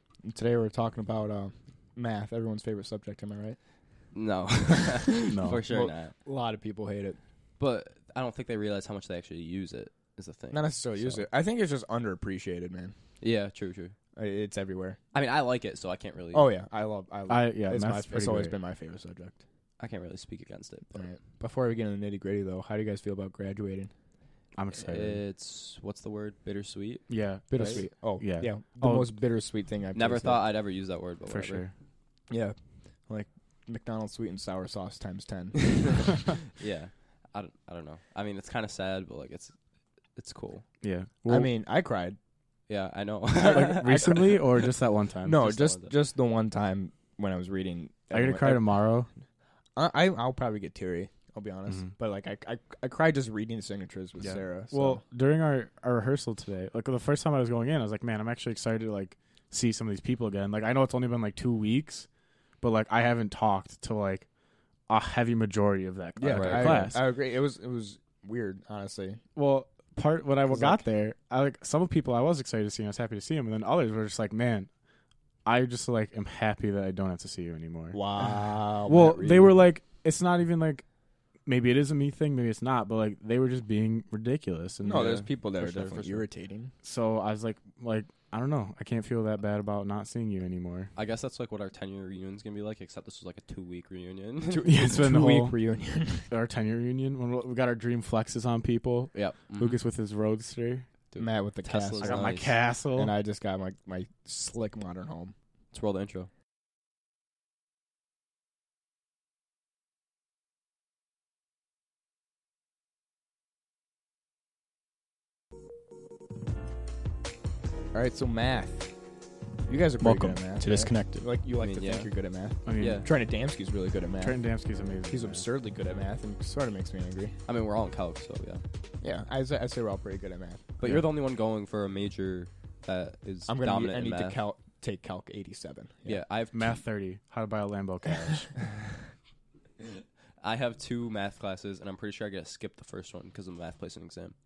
And today we're talking about uh, math, everyone's favorite subject. Am I right? No, No. for Well- sure not. A lot of people hate it. But I don't think they realize how much they actually use it. Is the thing. Not necessarily use So- it. I think it's just underappreciated, man. Yeah, true, true. I- It's everywhere. I mean, I like it, so I can't really. Oh yeah, I love. I love. I yeah, it's my, math's it's pretty always great. been my favorite subject. I can't really speak against it. All But right. Before we get into the nitty gritty, though, how do you guys feel about graduating? I'm excited. It's what's the word? Bittersweet. yeah, Bittersweet. Oh Yeah. yeah. The Oh. most bittersweet thing I've Never tasted. thought I'd ever use that word, but for whatever. sure. Yeah, like McDonald's sweet and sour sauce times ten. Yeah, I don't. I don't know. I mean, it's kind of sad, but like it's, it's cool. Yeah. I mean, I cried. Yeah, I know. like recently or just that one time? no, just the just one that- just the one time when I was reading. Are you gonna everyone- cry tomorrow? Uh, I, I I'll probably get teary. I'll be honest, Mhm. but like I, I I cried just reading the signatures with Yeah. Sarah. So. Well, during our, our rehearsal today, like the first time I was going in, I was like, man, I'm actually excited to like see some of these people again. Like I know it's only been like two weeks, but like I haven't talked to like a heavy majority of that yeah, of that I, class. I agree. It was it was weird, honestly. well, part when I 'Cause, got like- there, I like some of people I was excited to see, and I was happy to see them, and then others were just like, man, I just like am happy that I don't have to see you anymore. Wow. well, Matt they Reed. were like, it's not even like. Maybe it is a me thing, maybe it's not, but like they were just being ridiculous. And no. like, There's Yeah, people that for are sure, for definitely sure. irritating. so I was like, like I don't know, I can't feel that bad about not seeing you anymore. I guess that's like what our ten year reunion's gonna be like, except this was like a two week reunion. yeah, it's been the Two week whole reunion. our tenure reunion when we- we got our dream flexes on people. yep. Mm-hmm. Lucas with his roadster. Dude, Matt with the Tesla's castle, I got my Nice. castle. and I just got my my slick modern home. let's roll mm-hmm. the intro. All right, so math. You guys are pretty Welcome good at math. to right? Disconnected. Like you like mean, to yeah. think you're good at math. I mean, Yeah. Trent Adamski's really good at math. Trenton Damsky's amazing. He's man. absurdly good at math, and sort of makes me angry. I mean, we're all in calc, so yeah. Yeah, I say, I say we're all pretty good at math. But Yeah. you're the only one going for a major that is I'm gonna need, dominant I need in to math. cal- take calc 87. yeah. I have Math thirty. How to buy a Lambo cash. I have two math classes, and I'm pretty sure I gotta skip the first one because of the math placement exam.